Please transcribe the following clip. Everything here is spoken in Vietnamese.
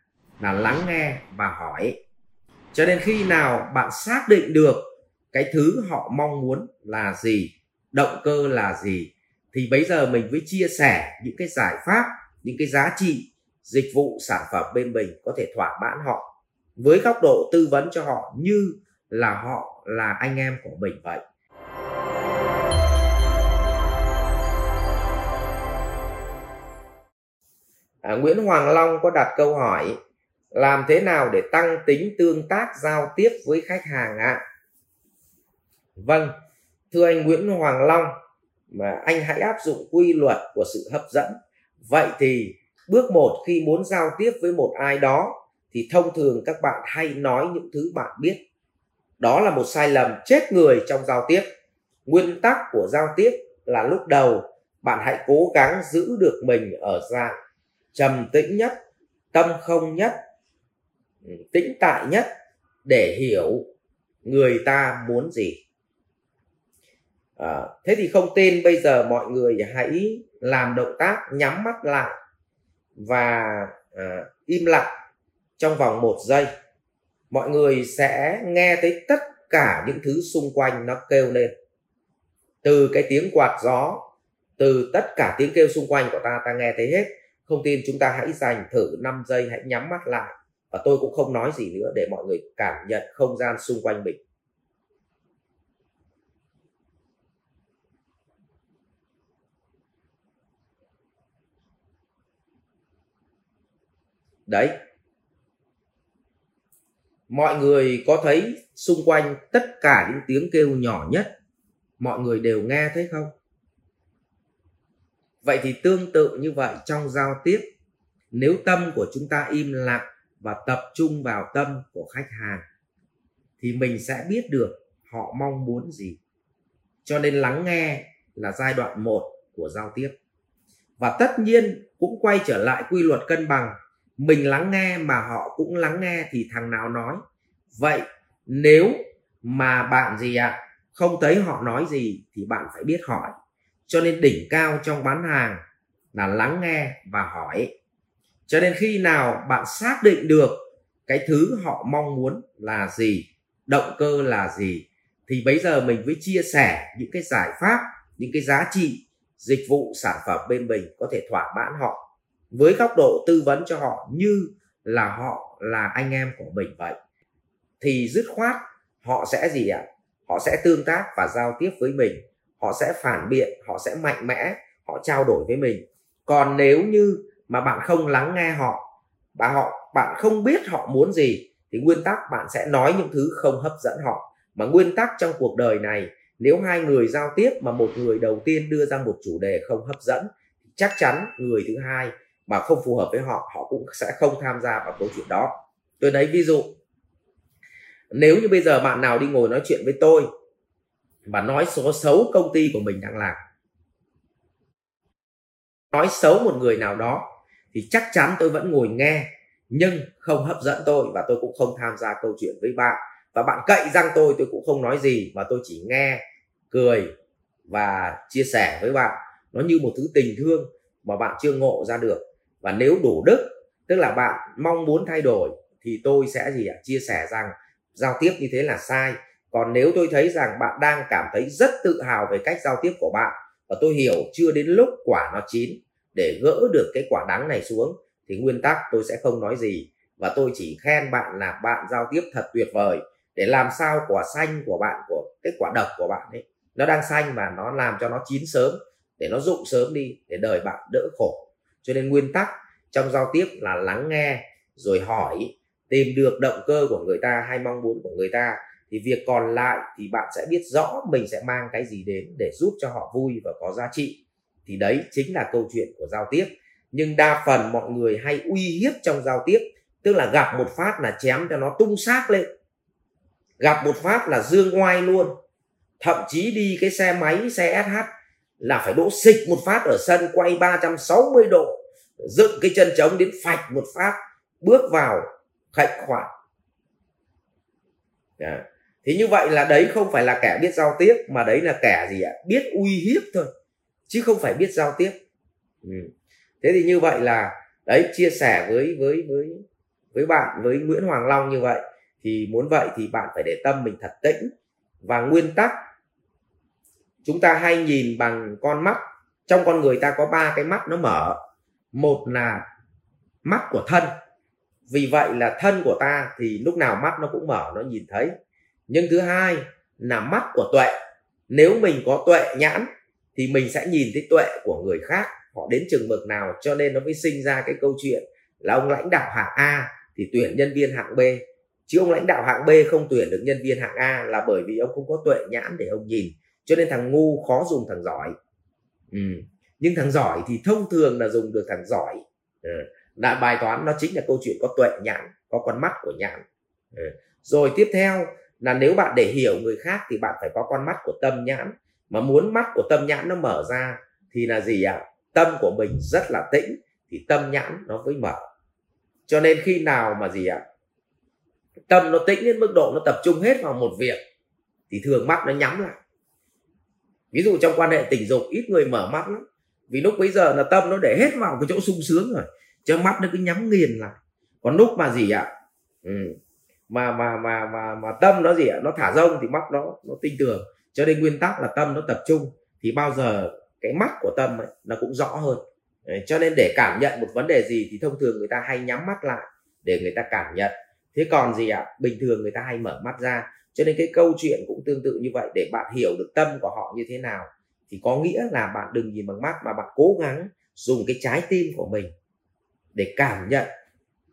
là lắng nghe và hỏi. Cho nên khi nào bạn xác định được cái thứ họ mong muốn là gì, động cơ là gì, thì bây giờ mình mới chia sẻ những cái giải pháp, những cái giá trị dịch vụ sản phẩm bên mình có thể thỏa mãn họ với góc độ tư vấn cho họ như là họ là anh em của mình vậy. À, Nguyễn Hoàng Long có đặt câu hỏi làm thế nào để tăng tính tương tác giao tiếp với khách hàng ạ? À? Vâng, thưa anh Nguyễn Hoàng Long, mà anh hãy áp dụng quy luật của sự hấp dẫn. Vậy thì bước một khi muốn giao tiếp với một ai đó thì thông thường các bạn hay nói những thứ bạn biết. Đó là một sai lầm chết người trong giao tiếp. Nguyên tắc của giao tiếp là lúc đầu bạn hãy cố gắng giữ được mình ở dạng trầm tĩnh nhất, tâm không nhất, tĩnh tại nhất để hiểu người ta muốn gì. À, thế thì không tin bây giờ mọi người hãy làm động tác nhắm mắt lại và à, im lặng trong vòng một giây. Mọi người sẽ nghe thấy tất cả những thứ xung quanh nó kêu lên. Từ cái tiếng quạt gió từ tất cả tiếng kêu xung quanh của ta ta nghe thấy hết không tin chúng ta hãy dành thử 5 giây, hãy nhắm mắt lại. Và tôi cũng không nói gì nữa để mọi người cảm nhận không gian xung quanh mình. Đấy. Mọi người có thấy xung quanh tất cả những tiếng kêu nhỏ nhất, mọi người đều nghe thấy không? Vậy thì tương tự như vậy trong giao tiếp nếu tâm của chúng ta im lặng và tập trung vào tâm của khách hàng thì mình sẽ biết được họ mong muốn gì. Cho nên lắng nghe là giai đoạn một của giao tiếp. Và tất nhiên cũng quay trở lại quy luật cân bằng. Mình lắng nghe mà họ cũng lắng nghe thì thằng nào nói? Vậy nếu mà bạn gì ạ? À, không thấy họ nói gì thì bạn phải biết hỏi cho nên đỉnh cao trong bán hàng là lắng nghe và hỏi. Cho nên khi nào bạn xác định được cái thứ họ mong muốn là gì, động cơ là gì, thì bây giờ mình mới chia sẻ những cái giải pháp, những cái giá trị dịch vụ sản phẩm bên mình có thể thỏa mãn họ với góc độ tư vấn cho họ như là họ là anh em của mình vậy. Thì dứt khoát họ sẽ gì ạ? Họ sẽ tương tác và giao tiếp với mình họ sẽ phản biện, họ sẽ mạnh mẽ, họ trao đổi với mình. Còn nếu như mà bạn không lắng nghe họ và họ, bạn không biết họ muốn gì, thì nguyên tắc bạn sẽ nói những thứ không hấp dẫn họ. Mà nguyên tắc trong cuộc đời này, nếu hai người giao tiếp mà một người đầu tiên đưa ra một chủ đề không hấp dẫn chắc chắn người thứ hai mà không phù hợp với họ họ cũng sẽ không tham gia vào câu chuyện đó. Tôi lấy ví dụ, nếu như bây giờ bạn nào đi ngồi nói chuyện với tôi và nói số xấu công ty của mình đang làm. Nói xấu một người nào đó thì chắc chắn tôi vẫn ngồi nghe, nhưng không hấp dẫn tôi và tôi cũng không tham gia câu chuyện với bạn. Và bạn cậy răng tôi tôi cũng không nói gì, mà tôi chỉ nghe, cười và chia sẻ với bạn. Nó như một thứ tình thương mà bạn chưa ngộ ra được. Và nếu đủ đức, tức là bạn mong muốn thay đổi, thì tôi sẽ gì ạ? Chia sẻ rằng giao tiếp như thế là sai còn nếu tôi thấy rằng bạn đang cảm thấy rất tự hào về cách giao tiếp của bạn và tôi hiểu chưa đến lúc quả nó chín để gỡ được cái quả đắng này xuống, thì nguyên tắc tôi sẽ không nói gì. Và tôi chỉ khen bạn là bạn giao tiếp thật tuyệt vời để làm sao quả xanh của bạn, của cái quả độc của bạn ấy, nó đang xanh mà nó làm cho nó chín sớm, để nó rụng sớm đi, để đời bạn đỡ khổ. Cho nên nguyên tắc trong giao tiếp là lắng nghe, rồi hỏi, tìm được động cơ của người ta hay mong muốn của người ta thì việc còn lại thì bạn sẽ biết rõ mình sẽ mang cái gì đến để giúp cho họ vui và có giá trị. Thì đấy chính là câu chuyện của giao tiếp. Nhưng đa phần mọi người hay uy hiếp trong giao tiếp, tức là gặp một phát là chém cho nó tung xác lên. Gặp một phát là dương ngoai luôn. Thậm chí đi cái xe máy, xe SH là phải đỗ xịch một phát ở sân, quay 360 độ, dựng cái chân trống đến phạch một phát, bước vào khệnh khoản. Yeah thì như vậy là đấy không phải là kẻ biết giao tiếp, mà đấy là kẻ gì ạ? Biết uy hiếp thôi, chứ không phải biết giao tiếp. Ừ. thế thì như vậy là, đấy, chia sẻ với với với với bạn, với Nguyễn Hoàng Long như vậy, thì muốn vậy thì bạn phải để tâm mình thật tĩnh. Và nguyên tắc, chúng ta hay nhìn bằng con mắt. Trong con người ta có ba cái mắt nó mở. Một là mắt của thân. Vì vậy là thân của ta thì lúc nào mắt nó cũng mở, nó nhìn thấy nhưng thứ hai là mắt của tuệ. Nếu mình có tuệ nhãn, thì mình sẽ nhìn thấy tuệ của người khác. Họ đến chừng mực nào, cho nên nó mới sinh ra cái câu chuyện là ông lãnh đạo hạng A thì tuyển nhân viên hạng B. Chứ ông lãnh đạo hạng B không tuyển được nhân viên hạng A là bởi vì ông không có tuệ nhãn để ông nhìn. Cho nên thằng ngu khó dùng thằng giỏi. Ừ. nhưng thằng giỏi thì thông thường là dùng được thằng giỏi. Ừ. là bài toán nó chính là câu chuyện có tuệ nhãn, có con mắt của nhãn. Ừ. rồi tiếp theo là nếu bạn để hiểu người khác thì bạn phải có con mắt của tâm nhãn mà muốn mắt của tâm nhãn nó mở ra thì là gì ạ à? tâm của mình rất là tĩnh thì tâm nhãn nó mới mở cho nên khi nào mà gì ạ à? tâm nó tĩnh đến mức độ nó tập trung hết vào một việc thì thường mắt nó nhắm lại ví dụ trong quan hệ tình dục, ít người mở mắt lắm vì lúc bấy giờ là tâm nó để hết vào cái chỗ sung sướng rồi, cho mắt nó cứ nhắm nghiền lại còn lúc mà gì ạ à? ừ mà mà mà mà mà tâm nó gì ạ? Nó thả rông thì mắt nó nó tinh tường. Cho nên nguyên tắc là tâm nó tập trung thì bao giờ cái mắt của tâm ấy, nó cũng rõ hơn. Đấy, cho nên để cảm nhận một vấn đề gì thì thông thường người ta hay nhắm mắt lại để người ta cảm nhận. Thế còn gì ạ? À? bình thường người ta hay mở mắt ra. Cho nên cái câu chuyện cũng tương tự như vậy. Để bạn hiểu được tâm của họ như thế nào thì có nghĩa là bạn đừng nhìn bằng mắt mà bạn cố gắng dùng cái trái tim của mình để cảm nhận